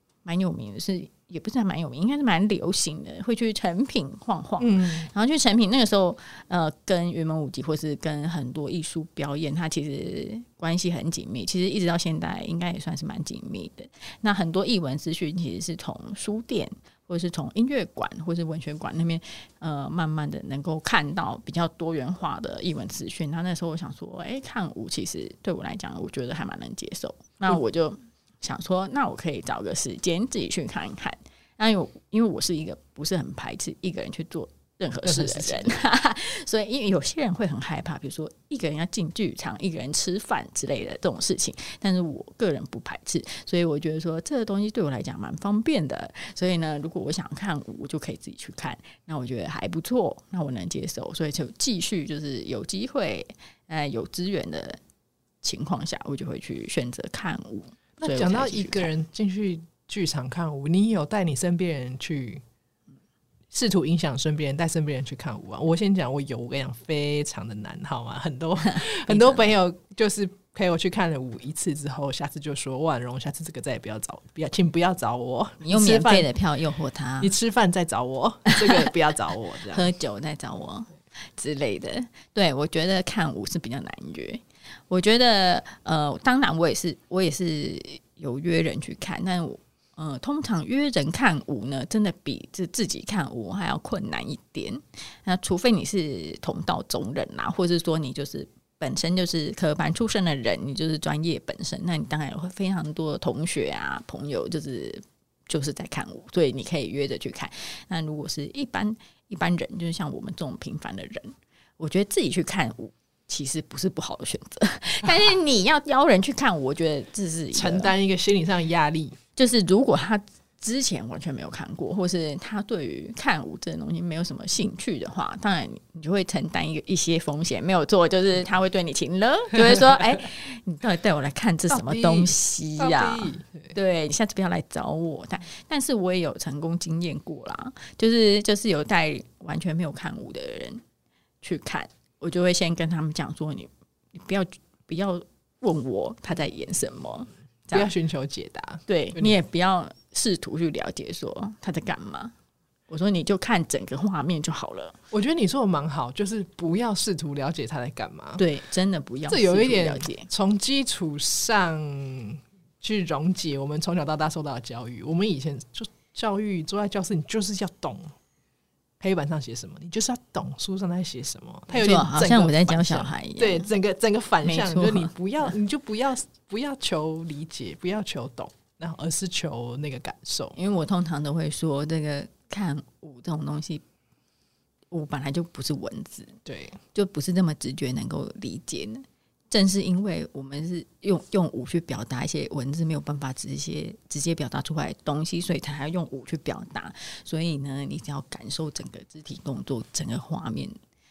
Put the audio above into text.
蛮有名的是。也不是蛮有名，应该是蛮流行的，会去成品晃晃，嗯、然后去成品那个时候，呃，跟云门舞集或是跟很多艺术表演，它其实关系很紧密。其实一直到现在，应该也算是蛮紧密的。那很多艺文资讯其实是从书店或者是从音乐馆或是文学馆那边，呃，慢慢的能够看到比较多元化的译文资讯。那那时候我想说，哎，看舞其实对我来讲，我觉得还蛮能接受。那我就。想说，那我可以找个时间自己去看一看。那因为因为我是一个不是很排斥一个人去做任何事的人，所以因为有些人会很害怕，比如说一个人要进剧场、一个人吃饭之类的这种事情。但是我个人不排斥，所以我觉得说这个东西对我来讲蛮方便的。所以呢，如果我想看舞，我就可以自己去看。那我觉得还不错，那我能接受，所以就继续就是有机会，呃，有资源的情况下，我就会去选择看舞。那讲到一个人进去剧场看舞，你有带你身边人去试图影响身边人，带身边人去看舞啊？我先讲，我有，我跟你讲，非常的难，好吗？很多 很多朋友就是陪我去看了舞一次之后，下次就说万荣，下次这个再也不要找，不要，请不要找我，你用免费的票诱惑他，你吃饭再找我，这个不要找我，这样 喝酒再找我之类的。对，我觉得看舞是比较难约。我觉得，呃，当然我也是，我也是有约人去看，但我，呃，通常约人看舞呢，真的比自自己看舞还要困难一点。那除非你是同道中人啦，或者说你就是本身就是科班出身的人，你就是专业本身，那你当然会非常多的同学啊朋友，就是就是在看舞，所以你可以约着去看。那如果是一般一般人，就是像我们这种平凡的人，我觉得自己去看舞。其实不是不好的选择，但是你要邀人去看，我觉得这是承担一个心理上的压力。就是如果他之前完全没有看过，或是他对于看舞这种东西没有什么兴趣的话，当然你就会承担一个一些风险。没有做，就是他会对你情了，就会说：“哎、欸，你到底带我来看这什么东西呀、啊？对，你下次不要来找我。”但但是我也有成功经验过啦，就是就是有带完全没有看舞的人去看。我就会先跟他们讲说，你你不要不要问我他在演什么，不要寻求解答。对，你也不要试图去了解说他在干嘛。我说你就看整个画面就好了。我觉得你说的蛮好，就是不要试图了解他在干嘛。对，真的不要。这有一点了解，从基础上去溶解我们从小到大受到的教育。我们以前就教育坐在教室，你就是要懂。黑板上写什么，你就是要懂书上在写什么。他有点好像我在教小孩一样，对，整个整个反向，就是你不要，你就不要不要求理解，不要求懂，然后而是求那个感受。因为我通常都会说，这个看舞这种东西，舞本来就不是文字，对，就不是那么直觉能够理解的。正是因为我们是用用舞去表达一些文字没有办法直接直接表达出来的东西，所以他还要用舞去表达。所以呢，你只要感受整个肢体动作、整个画面